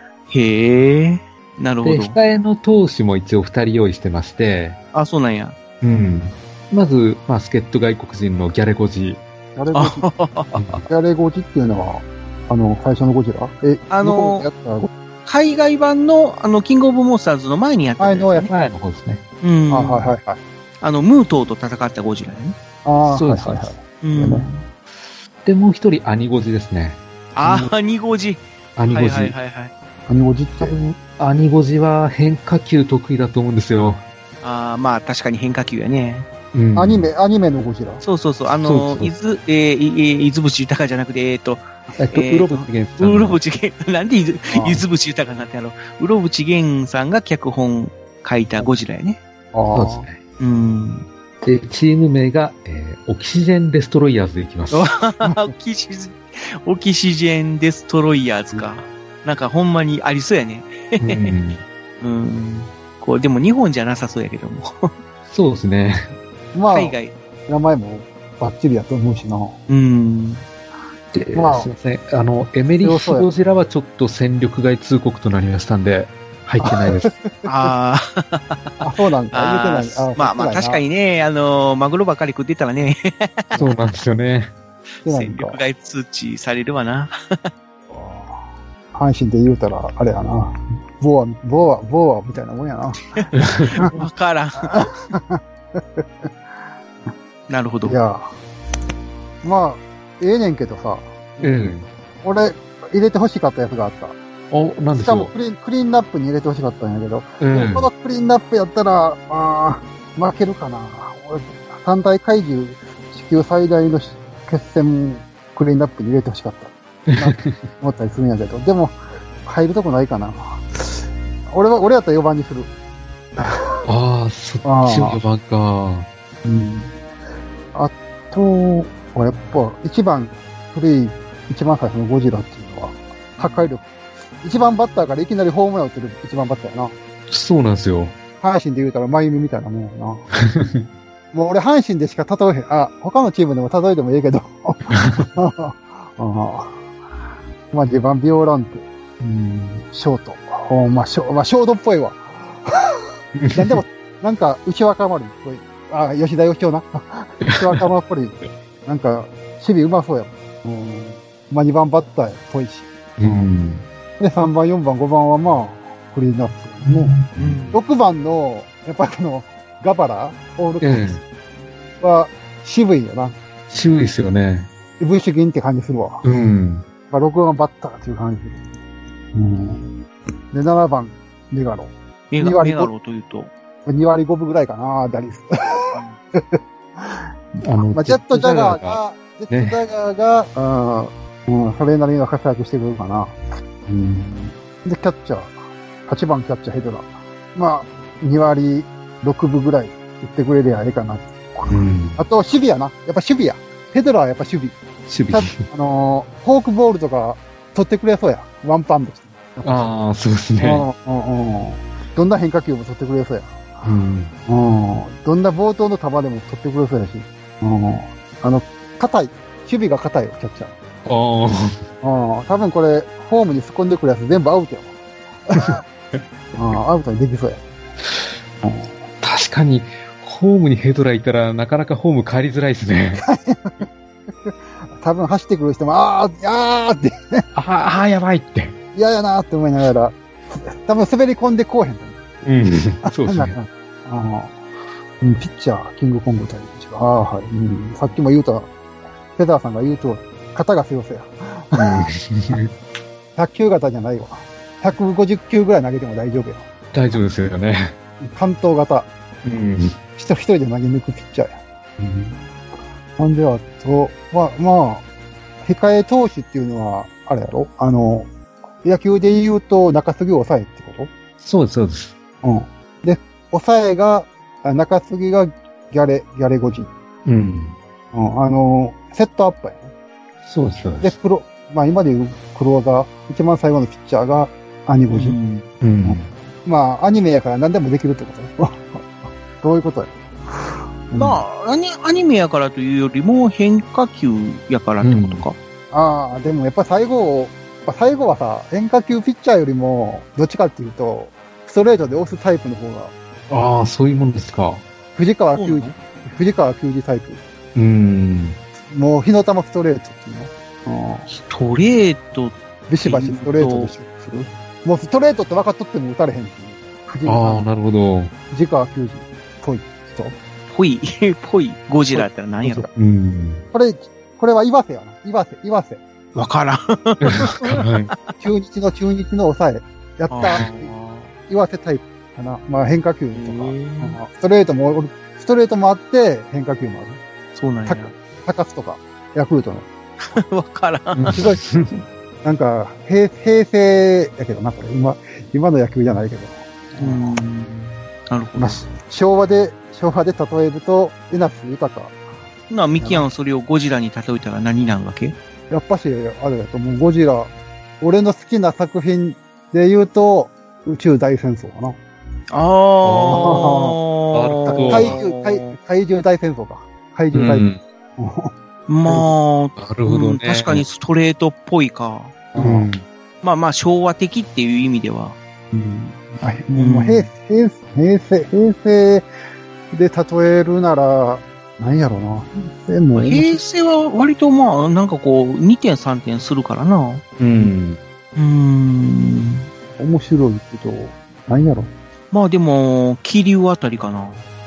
へえ。なるほで、ど。控えの投手も一応二人用意してまして、あ、そうなんや。うん。まず、まあ、助っ人外国人のギャレゴジ。やれゴジ、あやれゴジっていうのは、あの、最初のゴジラえ、あの向こうがやったゴジ海外版の、あの、キングオブモンスターズの前にやったラ前んだよのやつ。前の方ですね。うん。あ、はいはいはい。あの、ムートーと戦ったゴジラね。あーそうはいですはいはい。うん。で、もう一人、アニゴジですね。ああ、ニゴジ。アニはゴいジ。はいはいはい。何ゴジっ多て。分、アニゴジは変化球得意だと思うんですよ。ああ、まあ確かに変化球やね。うん。アニメ、アニメのゴジラ。そうそうそう。あそうの、そう伊豆、えー、いえー伊豆淵豊じゃなくて、えっと、えっと、えーウロブチゲンさんの。ウロブチゲン、なん で伊豆あー伊豆淵豊になってやろう。ウロブチゲンさんが脚本書いたゴジラやね。そうあですあ。ね。うん。で、チーム名が、えーオキシジェンデストロイヤーズでいきます。 オキシジ、オキシジェンデストロイヤーズか。なんかほんまにありそうやね。うんうん。こう、でも日本じゃなさそうやけども。 そうですね。まあ、海外。名前もバッチリやと思うし な。うん。で、まあすいません。あの、エメリッヒゴジラはちょっと戦力外通告となりましたんで、入ってないです。あー あ、そうなんだ。あ言うてないー。。まあまあ確かにね、あの、マグロばっかり食ってたらね、 そうなんですよね。言うてない戦な。言う力てないん外か通知されるわな。阪神で言うたら、あれやな。ボア、ボア、ボアみたいなもんやな。わ からん。なるほどい。や、まあ、ええねんけどさ、うん。俺、入れて欲しかったやつがあった。お、なんでししかもょクリーン、クリーンナップに入れて欲しかったんやけど、う。うん。このクリーンナップやったら、まあ、負けるかな。俺、三大怪獣、地球最大の決戦、クリーンナップに入れて欲しか った。なんて思ったりするんやけど、でも、入るとこないかな。俺は、俺やったら4番にする。ああ、そっちの番か。うんあとはやっぱ一番古い一番最初のゴジラっていうのは破壊力。一番バッターからいきなりホームラン打ってる一番バッターやな。そうなんですよ。阪神で言うたら真由美みたいなもんやな。もう俺阪神でしか例えへん。あ、他のチームでも例えてもいいけど。 あまあ、自番ビオランテ、うん、ショート。ほんまあ、ショまあ、ショートっぽいわ。なんでも、なんか、内若丸っぽい。あ、吉田義雄な。内若丸っぽい。なんか、守備うまそうやもん。うん。まあ、2番バッターっぽいし。うん。で、3番、4番、5番はまあ、クリーンナップ。もうんう、6番の、やっぱりあの、ガバラオールカええーズは渋いよな。渋いですよね。 V 主銀って感じするわ。うん。まあ、6番バッターっていう感じ。うん。で、7番、メガロ。メ二ガメ割五ガロというと。 2割5分ぐらいかな、ダリス。あのまあ、ジェットジャガーがが、ジェットジャガーが、うん、うん、それなりの活躍してくるかな。うん。で、キャッチャー。8番キャッチャーヘドラ。まあ、2割6分ぐらい打ってくれりゃええかな。うん。あと、守備やな。やっぱ守備や。ヘドラはやっぱ守備。守た備。あのー、フォークボールとか取ってくれそうや。ワンパンとして。ああ、そうですね。うんうんうんどんな変化球も取ってくれそうや。うん。うん。どんな冒頭の球でも取ってくれそうやし。うん。あの、硬い。守備が硬いよ、キャッチャー。ああ、うん。多分これ、ホームに突っ込んでくるやつ全部アウトやわ。うん、アウトにできそうや。確かに、ホホームにヘドラいたら、なかなかホーム帰りづらいですね。多分走ってくる人も、あー、あーって、あー、やばいって。嫌やなーって思いながら、多分滑り込んでこうへんと思う。うん。そうですなんね。かあーうんピッチャー、キングコング対一番ああ、はい、うん。さっきも言うた、フェザーさんが言うと、肩が強 そうや。100球型じゃないわ。150球ぐらい投げても大丈夫や。大丈夫ですよね。関東型。うん。一人一人で投げ抜くピッチャーや。ほんで、あと、まあ、まあ、控え投手っていうのは、あれやろあの、野球で言うと中継ぎを抑えってことそうです、そうです。うん。で、抑えが、あ中継ぎがギャレ、ギャレゴジン。うん。うん、あの、セットアップやね。そうです、そうで、です。プロ、まあ今で言うクローザー、一番最後のピッチャーがアニゴジン。うん。まあ、アニメやから何でもできるってことね。 どういうことやまあ、アニアニメやからというよりも変化球やからってことか。ああ、でもやっぱ最後、まあ最後はさ、変化球ピッチャーよりも、どっちかっていうと、ストレートで押すタイプの方が、ああ、そういうもんですか。藤川球児、藤川球児タイプ。うん。もう火の玉ストレートっていうの。ストレートビシバシストレートでしょ。するもうストレートって分かっとっても打たれへんっていう。藤ああ、川なるほど。藤川球児っぽい人。ぽ い、ぽい、ゴジラやったら何やろ。うん。これ、これは岩瀬やな。岩瀬、岩 瀬。わからん。中日の中日の抑え。やった、岩瀬タイプかな。まあ変化球とか。うんストレートもおる、ストレートもあって、変化球もある。そうなんや高。高須とか、ヤクルトわからん。の。すごい、なんか、平、平成やけどな、これ。今、今の野球じゃないけど。うん。なるほまあ、昭和で、昭和で例えると、江夏豊か。ど。な、ミキアンはそれをゴジラに例えたら何なんわけやっぱし、あれだと、もうゴジラ、俺の好きな作品で言うと、宇宙大戦争かな。あー。ー怪獣、怪怪獣大戦争か。怪う獣大戦ん。争。まあ、なるほどうんね。確かに。ストレートっぽいか。うん。まあまあ、昭和的っていう意味では。はいもう平平平成、平成で例えるなら、何やろうな。平成も平成は割とまあ、なんかこう、2点3点するからな。うん。うーん。面白いけど、何やろう。まあでも、気流あたりかな。